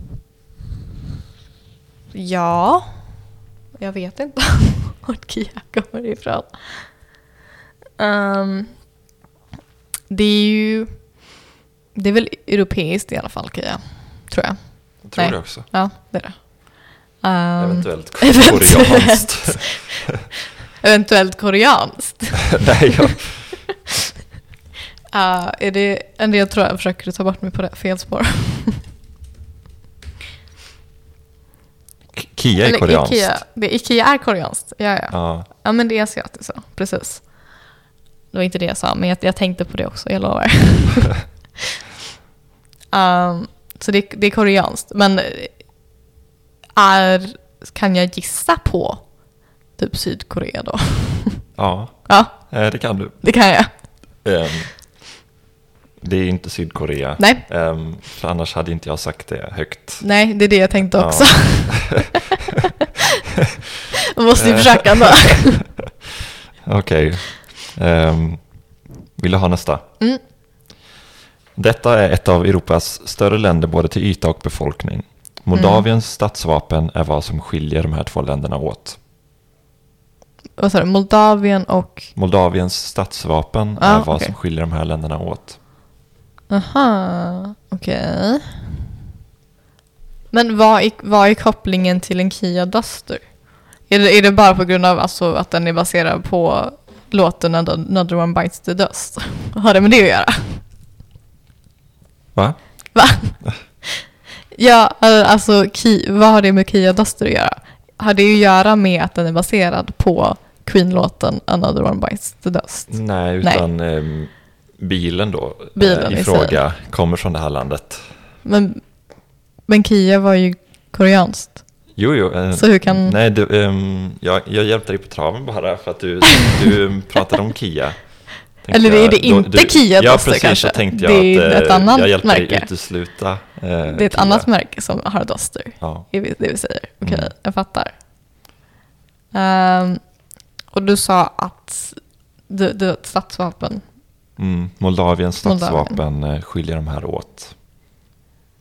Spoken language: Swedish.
Ja, jag vet inte vart Kia kommer ifrån. Ehm, det är ju... Det är väl europeiskt i alla fall, Kia. Tror jag. Jag tror Nej. det också. Ja, det är det. Ehm, Eventuellt eventuellt. koreanskt. Eventuellt koreanskt. Nej, jag, Uh, är det en del jag tror jag försöker ta bort mig på det fel spår. Kia är Eller koreanskt. Ikea, det, Ikea är koreanskt. Ja, ja. Ja. ja, men det är asiatiskt. så. Precis. Det var inte det jag sa, men jag, jag tänkte på det också, jag lovar. Ehm, så det, det är koreanskt. Men är, kan jag gissa på typ Sydkorea då? Ja, ja, eh, det kan du. det kan jag. Ehm, det är inte Sydkorea. Nej. Ehm, för annars hade inte jag sagt det högt. Nej, det är det jag tänkte Ja. också. Man måste ju försöka då. Okej. Ehm, vill du ha nästa? Mm. Detta är ett av Europas större länder både till yta och befolkning. Mm. Moldaviens statsvapen är vad som skiljer de här två länderna åt. Vad sa du? Moldavien och... Moldaviens statsvapen Ah, är vad okej. som skiljer de här länderna åt. Aha, okej. Men vad är, vad är kopplingen till en Kia Duster? Är det, är det bara på grund av alltså att den är baserad på låten Another Another One Bites the Dust? Vad har det med det att göra? Va? Va? Ja, eh, alltså ki, vad har det med Kia Duster att göra? Har det att göra med att den är baserad på Queen-låten Another One Bites the Dust? Nej, Nej. utan ehm, bilen då eh, Bilen i i sig. fråga kommer från det här landet. Men, men Kia var ju koreanskt. Jo, jo. eh, Så hur kan- Nej, du, ehm, jag, jag hjälpte dig på traven bara för att du, du ehm, pratade om Kia. Tänkte Eller är jag- det inte Kia Ja, Duster precis. kanske? Så tänkte Det jag är att eh, ett annat jag hjälpte dig märke. utesluta eh, Det är ett annat märke som har Duster. Ja. Det är det vi säger. Okej, Mm. jag fattar. Ehm, och du sa att du, du har ett stadsvapen. Mm, Moldaviens Moldavien. statsvapen eh, skiljer de här åt.